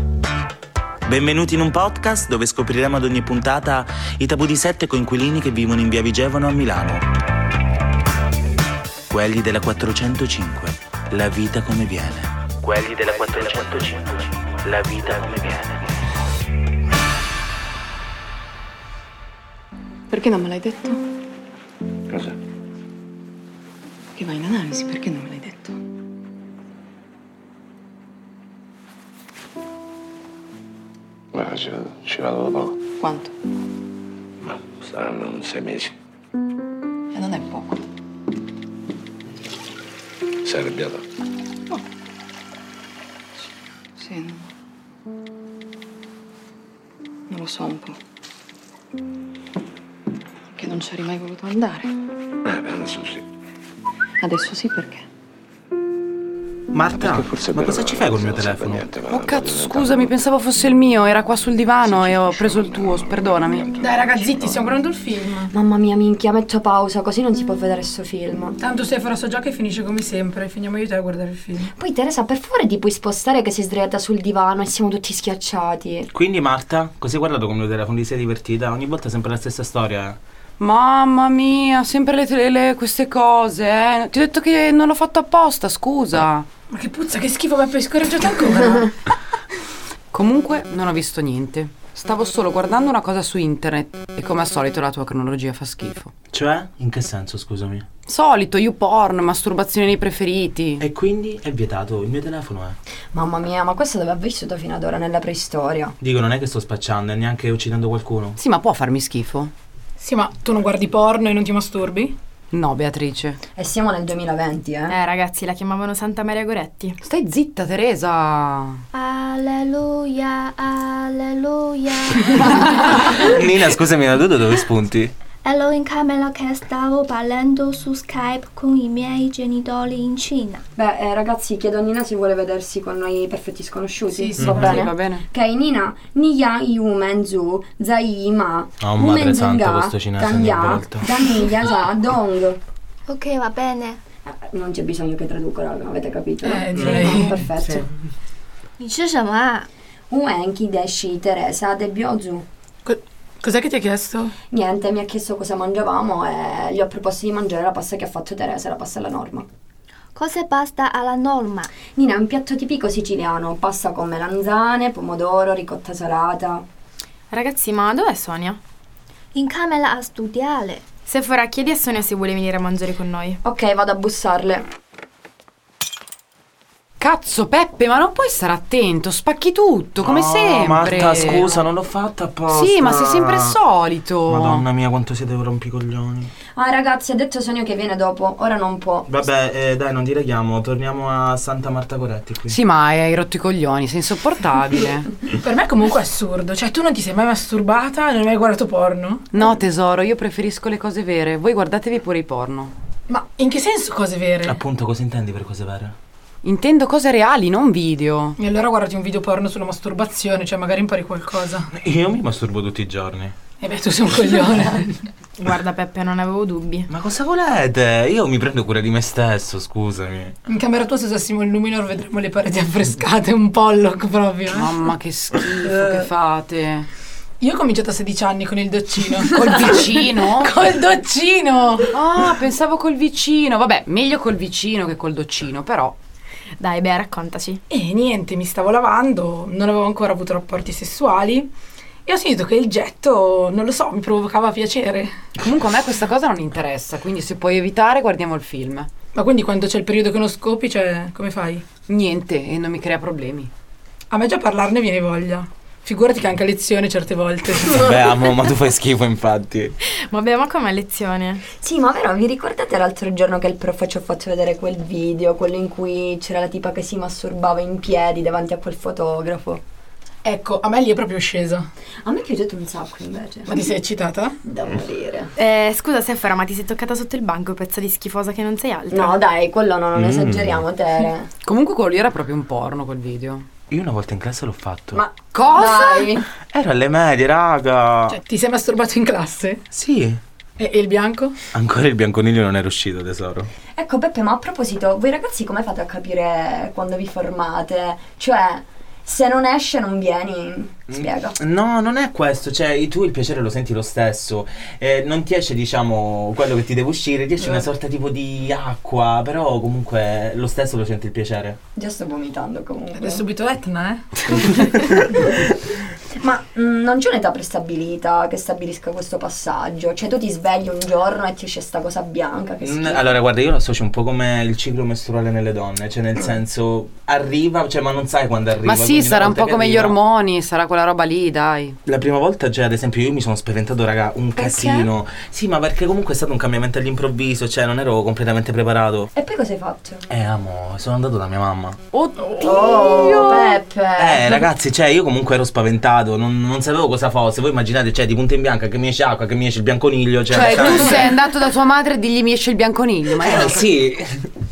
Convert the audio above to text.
Benvenuti in un podcast dove scopriremo ad ogni puntata i tabù di sette coinquilini che vivono in via Vigevano a Milano. Quelli della 405, la vita come viene. Quelli della 405, la vita come viene. Perché non me l'hai detto? Cosa? Che vai in analisi, perché non me l'hai detto? Guarda, ci vado, ci vado da poco. Quanto? Ma saranno un sei mesi. E Eh, non è poco. Sei arrabbiato? Eh, Sì, no. Non lo so un po'. Che non c'eri mai voluto andare. Eh, adesso sì. Adesso sì perché. Marta, Perché forse è Ah, ma vero cosa che ci fai col mio non serve a telefono? niente, ma- Oh cazzo, scusami, pensavo fosse il mio, era qua sul divano e ho preso il tuo, perdonami. Dai ragazzi, zitti, stiamo guardando il film. Mamma mia, minchia, metto pausa, così non si Mm. può vedere sto film. Tanto Stefano so già che finisce come sempre, finiamo io e te a guardare il film. Poi Teresa, per favore ti puoi spostare che sei sdraiata sul divano e siamo tutti schiacciati. Quindi Marta, cosa hai guardato con il mio telefono? Ti sei divertita? Ogni volta è sempre la stessa storia. eh. Mamma mia, sempre le, tele- le- queste cose, eh. Ti ho detto che non l'ho fatto apposta, scusa. Ma che puzza, che schifo, ma hai scoraggiato ancora? Comunque, non ho visto niente. Stavo solo guardando una cosa su internet e come al solito la tua cronologia fa schifo. Cioè? In che senso, scusami? Solito, YouPorn, masturbazioni nei preferiti. E quindi è vietato, il mio telefono eh. è. Mamma mia, ma questo dove ha vissuto fino ad ora nella preistoria? Dico, non è che sto spacciando e neanche uccidendo qualcuno. Sì, ma può farmi schifo? sì, ma tu non guardi porno e non ti masturbi? No, Beatrice. E siamo nel 2020, eh? Eh ragazzi, la chiamavano Santa Maria Goretti. Stai zitta, Teresa. Alleluia, alleluia. Nina, scusami, ma tu da dove spunti? Ero in camera che stavo parlando su Skype con i miei genitori in Cina. Beh, eh, ragazzi, chiedo a Nina se vuole vedersi con noi perfetti sconosciuti. Sì, sì, va sì, bene. va bene. Ok, Nina, Niya Yumenzu, Zaima, Oh, madre santa, Umenzenga, questo cinese ogni Kanya, volta. Damiya, Za, Dong. Ok, va bene. Eh, Non c'è bisogno che traduca, raga, avete capito? no? Eh, direi. Perfetto. 你吃什么啊？ Uenchi Deshi Teresa De Biozu. Co- cos'è che ti ha chiesto? Niente, mi ha chiesto cosa mangiavamo e gli ho proposto di mangiare la pasta che ha fatto Teresa, la pasta alla norma. Cosa basta alla norma? Nina, un piatto tipico siciliano, pasta con melanzane, pomodoro, ricotta salata. Ragazzi, ma dov'è Sonia? In camera a studiare. Se farà chiedi a Sonia se vuole venire a mangiare con noi. Ok, vado a bussarle. Cazzo Peppe, ma non puoi stare attento, spacchi tutto, come sempre. Marta, scusa, non l'ho fatta apposta. Sì, ma sei sempre il solito. Madonna mia, quanto siete rompicoglioni. Ah, ragazzi, ha detto Sonia che viene dopo, ora non può. Vabbè, eh, dai, non dileghiamo, torniamo a Santa Marta Coretti qui. Sì, ma hai rotto i coglioni, sei insopportabile. Per me comunque è assurdo, cioè tu non ti sei mai masturbata, non hai mai guardato porno? No, tesoro, io preferisco le cose vere. Voi guardatevi pure i porno. Ma in che senso cose vere? Appunto, cosa intendi per cose vere? Intendo cose reali, non video. E allora guardati un video porno sulla masturbazione, cioè magari impari qualcosa. Io mi masturbo tutti i giorni. E beh, tu sei un coglione. Guarda Peppe, non avevo dubbi. Ma cosa volete? Io mi prendo cura di me stesso, scusami. In camera tua se usassimo il Luminor vedremmo le pareti affrescate, un pollock proprio. eh. Mamma che schifo che fate. Io ho cominciato a 16 anni con il doccino. Col vicino? Col doccino! Ah, pensavo col vicino. Vabbè, meglio col vicino che col doccino, però. Dai, beh, raccontaci. E niente, mi stavo lavando, non avevo ancora avuto rapporti sessuali e ho sentito che il getto, non lo so, mi provocava piacere. Comunque a me questa cosa non interessa, quindi se puoi evitare guardiamo il film. Ma quindi quando c'è il periodo che non scopi, cioè, come fai? Niente, e non mi crea problemi. A me già parlarne viene voglia. Figurati che anche a lezione certe volte. Vabbè, amo, ma tu fai schifo, infatti. Vabbè, ma com'è lezione? Sì, ma vero, vi ricordate l'altro giorno che il prof ci ha fatto vedere quel video, quello in cui c'era la tipa che si masturbava in piedi davanti a quel fotografo? ecco, a me lì è proprio scesa. A me è piaciuto un sacco invece. Ma ti sei eccitata? Da morire. Eh, scusa Sefera, ma ti sei toccata sotto il banco, pezzo di schifosa che non sei altro. No, dai, quello no, non esageriamo, Tere. Comunque quello lì era proprio un porno quel video. Io una volta in classe l'ho fatto. Ma Cosa? Dai. Ero alle medie, raga. Cioè. Cioè, ti sei masturbato in classe? Sì. E, e il bianco? Ancora il bianconiglio non era uscito, tesoro. Ecco Beppe, ma a proposito, voi ragazzi come fate a capire quando vi formate? Cioè, se non esce non vieni, spiega. No, non è questo, cioè tu il piacere lo senti lo stesso, Eh, non ti esce diciamo quello che ti deve uscire, ti esce una sorta tipo di acqua, però comunque lo stesso lo senti il piacere. Già sto vomitando comunque. Ed è subito Etna, eh? Ma mm, non c'è un'età prestabilita che stabilisca questo passaggio? Cioè tu ti svegli un giorno e ti esce sta cosa bianca Eh che Mm, schifo. Allora guarda, io lo associo un po' come il ciclo mestruale nelle donne, cioè nel senso arriva, cioè ma non sai quando arriva. Ma sì, quindi una sarà un po' volta che come gli arriva- ormoni, sarà quella roba lì, dai. La prima volta, cioè, ad esempio, io mi sono spaventato, raga, un Perché? casino. Sì, ma perché comunque è stato un cambiamento all'improvviso, cioè, non ero completamente preparato. E poi cosa hai fatto? Eh, amo, sono andato da mia mamma. Oddio! Cioè, Oh, Beppe! Eh, ragazzi, cioè, io comunque ero spaventato, non, non sapevo cosa fosse. Voi immaginate, cioè, di punta in bianca che mi esce acqua, che mi esce il bianconiglio, cioè. Cioè, tu sei andato da tua madre e digli mi esce il bianconiglio, ma Eh, sì.